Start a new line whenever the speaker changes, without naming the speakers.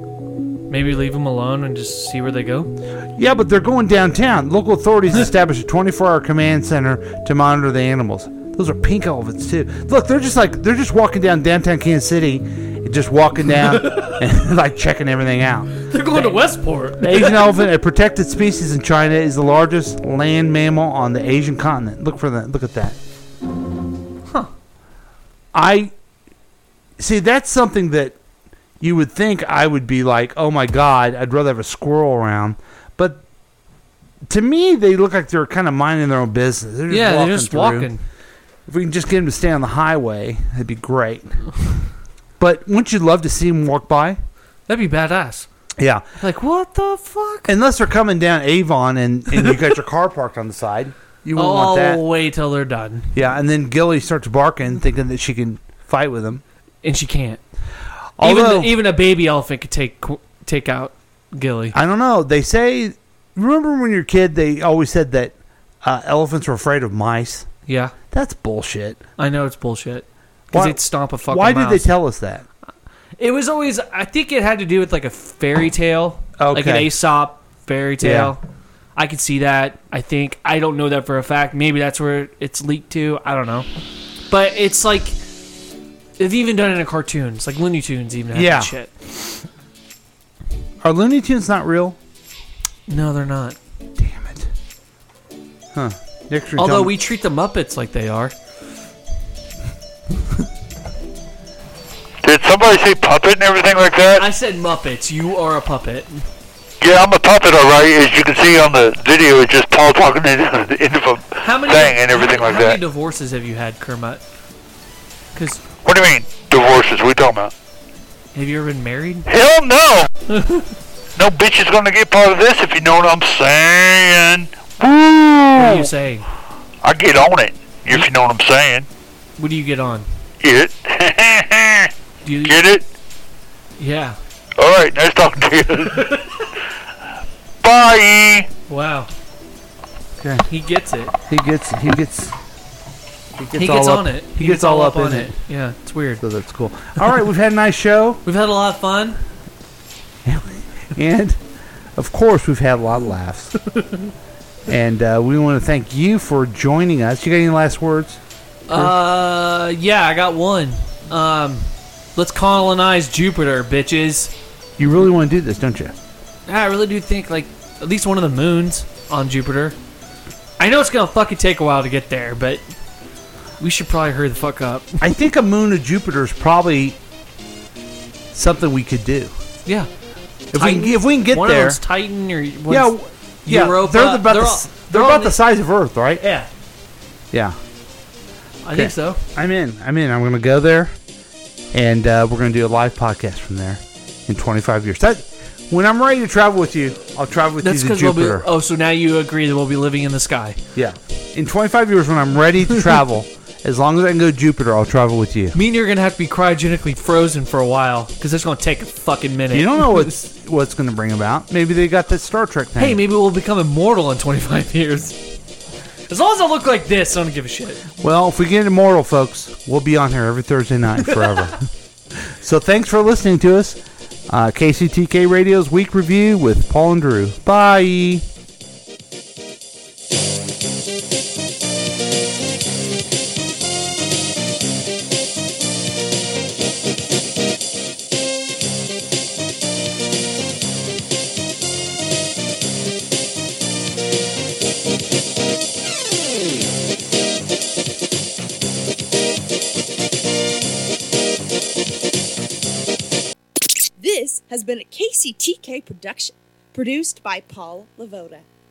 Maybe leave them alone and just see where they go.
Yeah, but they're going downtown. Local authorities established a 24-hour command center to monitor the animals. Those are pink elephants too. Look, they're just like they're just walking down downtown Kansas City, just walking down and like checking everything out.
They're going to Westport.
The Asian elephant, a protected species in China, is the largest land mammal on the Asian continent. Look for that. Look at that.
Huh.
I see. That's something that you would think I would be like, oh my god, I'd rather have a squirrel around. But to me, they look like they're kind of minding their own business. They're just
Yeah, they're
walking
just
through.
walking.
If we can just get them to stay on the highway, that'd be great. but wouldn't you love to see them walk by?
That'd be badass.
Yeah.
Like what the fuck?
Unless they're coming down Avon and, and you got your car parked on the side. You wouldn't
All
want that.
the way till they're done.
Yeah, and then Gilly starts barking, thinking that she can fight with him,
and she can't.
Although
even, the, even a baby elephant could take qu- take out Gilly.
I don't know, they say. Remember when you were a kid, they always said that uh, elephants were afraid of mice.
Yeah,
that's bullshit.
I know it's bullshit because
Why-
they'd stomp a fucking.
Why did
mouse.
they tell us that?
It was always. I think it had to do with like a fairy tale, like an
Okay.
Aesop fairy tale. I could see that. I think I don't know that for a fact. Maybe that's where it's leaked to. I don't know, but it's like they've even done it in cartoons, like Looney Tunes even had
Yeah.
that shit.
Are Looney Tunes not real?
No, they're not.
Huh? Next you're
Although
telling-
we treat the Muppets like they are.
Did somebody say puppet and everything like that?
I said Muppets. You are a puppet.
Yeah, I'm a puppet, all right. As you can see on the video, it's just Paul talking into the end of a
How many
thing and everything
how,
like
how
that.
many divorces have you had, Kermit? Because
What do you mean divorces? We talking about?
have you ever been married?
Hell no. no bitch is gonna get part of this if you know what I'm saying.
What
Woo!
do you say?
I get on it if you know what I'm saying.
What do you get on?
It.
Do you,
get it?
Yeah.
All right. Nice talking to you. Bye.
Wow.
Okay.
He gets it.
He gets. He gets. He gets,
he gets
all
on
up-
it.
He, gets, all up,
on
in
it. Yeah, it's weird.
So that's cool. All right, we've had a nice show,
We've had a lot of fun.
and of course, we've had a lot of laughs. and uh, we want to thank you for joining us. You got any last words?
Uh, yeah, I got one. Um, let's colonize Jupiter, bitches.
You really want to do this, don't you?
I really do think like at least one of the moons on Jupiter. I know it's gonna fucking take a while to get there, but we should probably hurry the fuck up.
I think a moon of Jupiter is probably something we could do.
Yeah.
If we can, if we can get
one
there,
Of them's Titan or one's
yeah, w- yeah,
Europa.
uh, they're about the,
all-
s- they're
all
about
in
the size of Earth, right?
Yeah,
Yeah.
I think
Okay.
so.
I'm in. I'm in. I'm going to go there, and uh, we're going to do a live podcast from there in 25 years. That When I'm ready to travel with you, I'll travel with
That's
you to
because we'll be.
Jupiter.
Oh, so now you agree that we'll be living in the sky.
yeah. In 25 years, when I'm ready to travel, as long as I can go to Jupiter, I'll travel with you.
Me and you're gonna have to be cryogenically frozen for a while because it's gonna take a fucking minute.
You don't know what's what's going to bring about. Maybe they got that Star Trek thing.
Hey, maybe we'll become immortal in 25 years. As long as I look like this, I don't give a shit.
Well, if we get immortal, folks, we'll be on here every Thursday night forever. so thanks for listening to us. Uh, KCTK Radio's Week Review with Paul and Drew. Bye.
This has been a KCTK production, produced by Paul Lavoda.